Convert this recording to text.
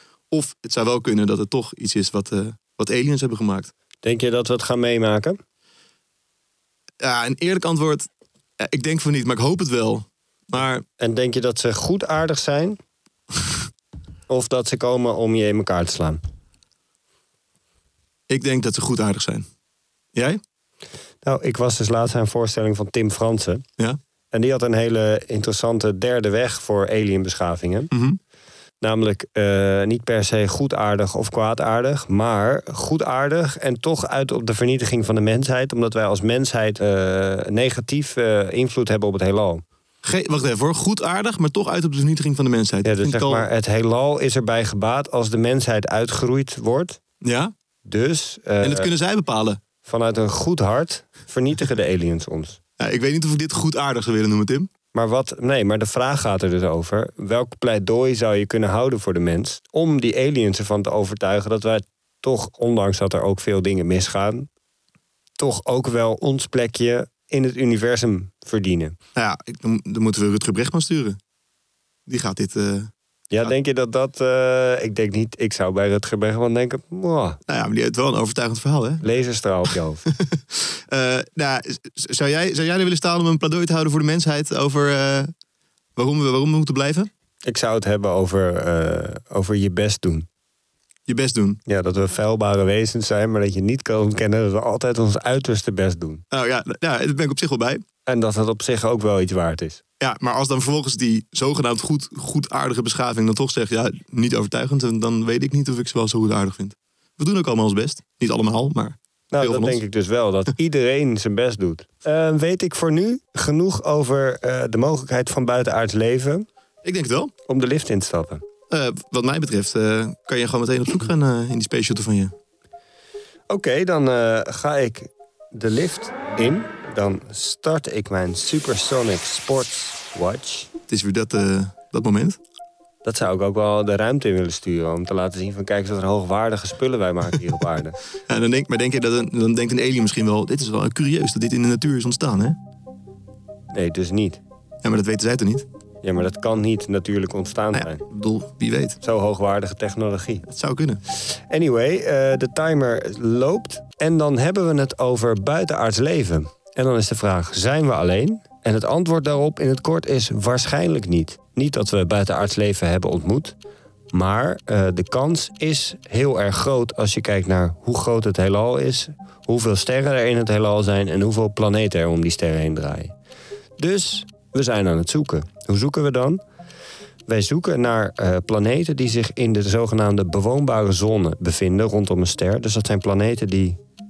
of het zou wel kunnen dat het toch iets is wat, eh, wat aliens hebben gemaakt. Denk je dat we het gaan meemaken? Ja, een eerlijk antwoord, eh, ik denk van niet, maar ik hoop het wel. Maar En denk je dat ze goed aardig zijn? of dat ze komen om je in elkaar te slaan? ik denk dat ze goed aardig zijn. Jij? Nou, ik was dus laatst aan een voorstelling van Tim Fransen. Ja. En die had een hele interessante derde weg voor alienbeschavingen. Mhm. Namelijk eh, niet per se goedaardig of kwaadaardig, maar goedaardig en toch uit op de vernietiging van de mensheid, omdat wij als mensheid eh, negatief eh, invloed hebben op het heelal. Ge wacht even hoor, goed aardig, maar toch uit op de vernietiging van de mensheid. Ja, dus zeg al- maar, het heelal is erbij gebaat als de mensheid uitgeroeid wordt. Ja? Dus En dat kunnen zij bepalen. vanuit een goed hart vernietigen de aliens ons. Ja, ik weet niet of ik dit goed aardig zou willen noemen, Tim. Maar wat, nee, maar de vraag gaat er dus over. Welk pleidooi zou je kunnen houden voor de mens om die aliens ervan te overtuigen dat wij toch, ondanks dat er ook veel dingen misgaan, toch ook wel ons plekje in het universum verdienen? Nou ja, dan moeten we Rutger Brechtman sturen. Die gaat dit... eh, Ja, denk je dat dat... eh, ik denk niet, ik zou bij Rutger Bregman denken, "Mwah, nou ja, maar die heeft wel een overtuigend verhaal, hè? laserstraal op je hoofd. Eh, nou, zou, jij, zou jij er willen staan om een pleidooi te houden voor de mensheid over eh, waarom, we, waarom we moeten blijven? ik zou het hebben over, over je best doen. Je best doen. Ja, dat we feilbare wezens zijn, maar dat je niet kan ontkennen dat we altijd ons uiterste best doen. Nou ja, ja, daar ben ik op zich wel bij. En dat het op zich ook wel iets waard is. Ja, maar als dan vervolgens die zogenaamd goed, goedaardige beschaving dan toch zegt, ja, niet overtuigend, dan weet ik niet of ik ze wel zo goed aardig vind. We doen ook allemaal ons best. Niet allemaal, maar Nou, dat denk ons. ik dus wel, dat iedereen zijn best doet. Eh, weet ik voor nu genoeg over eh, de mogelijkheid van buitenaards leven ik denk het wel. om de lift in te stappen? Eh, wat mij betreft eh, kan je gewoon meteen op zoek gaan in die space shuttle van je. Oké, dan ga ik de lift in. Dan start ik mijn Supersonic Sports Watch. Het is weer dat, eh, dat moment. Dat zou ik ook wel de ruimte in willen sturen. Om te laten zien van kijk eens wat een hoogwaardige spullen wij maken hier op aarde. Ja, dan denk, maar denk je dat een, dan denkt een alien misschien wel, dit is wel curieus dat dit in de natuur is ontstaan, hè? Nee, dus niet. Ja, maar dat weten zij toch niet? Ja, maar dat kan niet natuurlijk ontstaan Nou ja, zijn. ik bedoel, wie weet. Zo hoogwaardige technologie. Het zou kunnen. Anyway, eh, de timer loopt. En dan hebben we het over buitenaards leven. En dan is de vraag, zijn we alleen? En het antwoord daarop in het kort is waarschijnlijk niet. Niet dat we buitenaards leven hebben ontmoet. Maar eh, de kans is heel erg groot als je kijkt naar hoe groot het heelal is... hoeveel sterren er in het heelal zijn... en hoeveel planeten er om die sterren heen draaien. Dus we zijn aan het zoeken. Hoe zoeken we dan? Wij zoeken naar eh, planeten die zich in de zogenaamde bewoonbare zone bevinden rondom een ster. Dus dat zijn planeten die